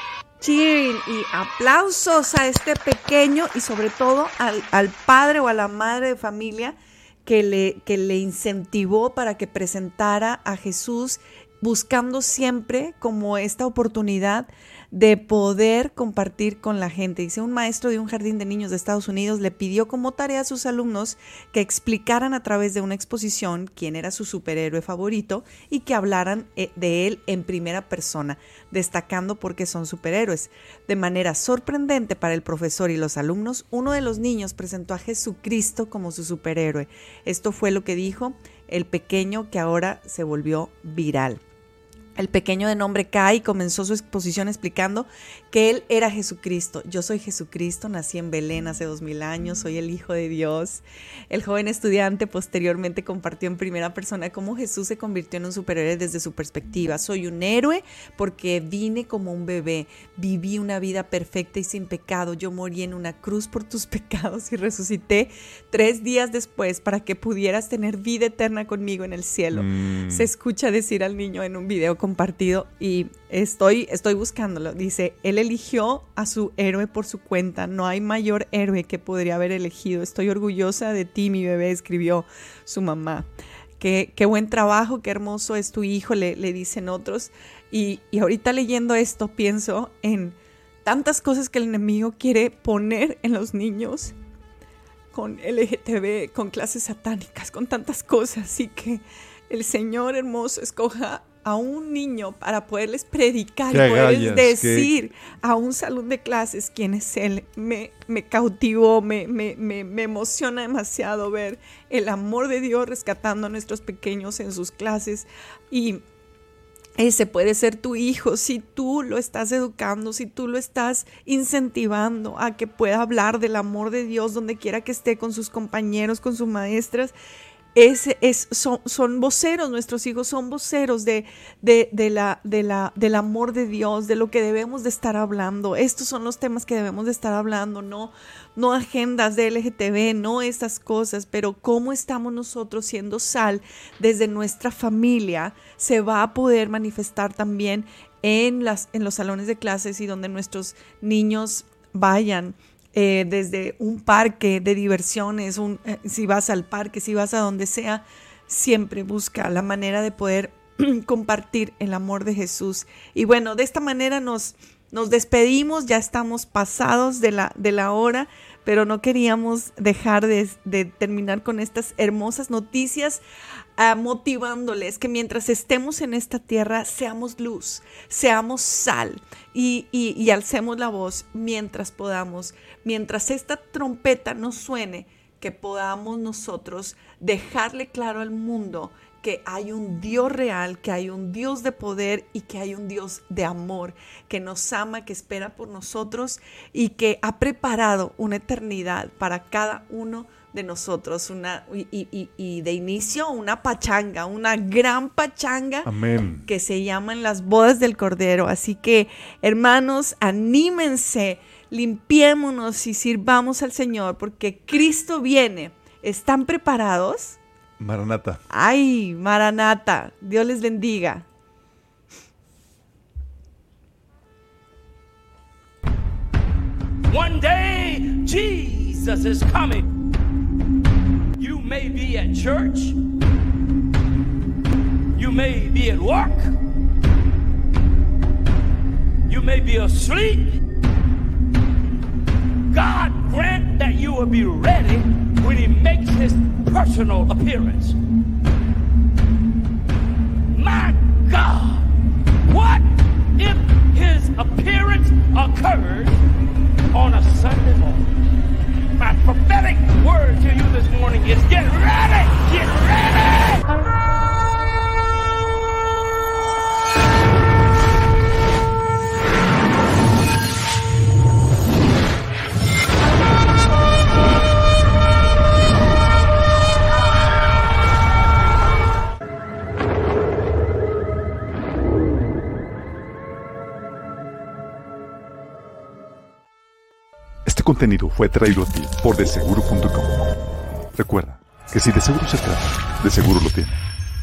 cheering y aplausos a este pequeño y sobre todo al, padre o a la madre de familia que le, que le incentivó para que presentara a Jesús buscando siempre como esta oportunidad de poder compartir con la gente. Dice, un maestro de un jardín de niños de Estados Unidos le pidió como tarea a sus alumnos que explicaran a través de una exposición quién era su superhéroe favorito y que hablaran eh, de él en primera persona, destacando por qué son superhéroes. De manera sorprendente para el profesor y los alumnos, uno de los niños presentó a Jesucristo como su superhéroe. Esto fue lo que dijo el pequeño que ahora se volvió viral. El pequeño de nombre Kai comenzó su exposición explicando que él era Jesucristo. Yo soy Jesucristo, nací en Belén hace dos mil años, soy el Hijo de Dios. El joven estudiante posteriormente compartió en primera persona cómo Jesús se convirtió en un superhéroe desde su perspectiva. Soy un héroe porque vine como un bebé, viví una vida perfecta y sin pecado. Yo morí en una cruz por tus pecados y resucité tres días después para que pudieras tener vida eterna conmigo en el cielo. Mm. Se escucha decir al niño en un video compartido y estoy, estoy buscándolo. Dice, él eligió a su héroe por su cuenta. No hay mayor héroe que podría haber elegido. Estoy orgullosa de ti, mi bebé, escribió su mamá. Qué, qué buen trabajo, qué hermoso es tu hijo, le, le dicen otros. Y, y ahorita leyendo esto pienso en tantas cosas que el enemigo quiere poner en los niños con LGTB, con clases satánicas, con tantas cosas y que el Señor hermoso escoja a un niño para poderles predicar y poderles decir a un salón de clases quién es él. Me, me cautivó, me, me, me, me, emociona demasiado ver el amor de Dios rescatando a nuestros pequeños en sus clases y ese puede ser tu hijo si tú lo estás educando, si tú lo estás incentivando a que pueda hablar del amor de Dios donde quiera que esté con sus compañeros, con sus maestras es, es, son, son, voceros, nuestros hijos son voceros de, de, de, la, de la, del amor de Dios, de lo que debemos de estar hablando. Estos son los temas que debemos de estar hablando, no, no agendas de LGTB, no estas cosas, pero cómo estamos nosotros siendo sal desde nuestra familia se va a poder manifestar también en, las, en los salones de clases y donde nuestros niños vayan eh, desde un parque de diversiones, eh, si vas al parque, si vas a donde sea, siempre busca la manera de poder compartir el amor de Jesús. Y bueno, de esta manera nos, nos despedimos, ya estamos pasados de la, de la hora, pero no queríamos dejar de, terminar con estas hermosas noticias motivándoles que mientras estemos en esta tierra seamos luz, seamos sal y, y, alcemos la voz mientras podamos, mientras esta trompeta nos suene, que podamos nosotros dejarle claro al mundo que hay un Dios real, que hay un Dios de poder y que hay un Dios de amor, que nos ama, que espera por nosotros y que ha preparado una eternidad para cada uno de nosotros. Una, y, de inicio una pachanga, una gran pachanga Amén. que se llaman las bodas del Cordero. Así que, hermanos, anímense, limpiémonos y sirvamos al Señor porque Cristo viene. ¿Están preparados? Maranata. Ay, Maranata. Dios les bendiga. One day Jesus is coming. You may be at church. You may be at work. You may be asleep. God grant that you will be ready when He makes His personal appearance. My God, what if His appearance occurred on a Sunday morning? My prophetic word to you this morning is get ready! Get ready! Contenido fue traído a ti por deseguro.com. Recuerda que si de seguro se trata, de seguro lo tiene.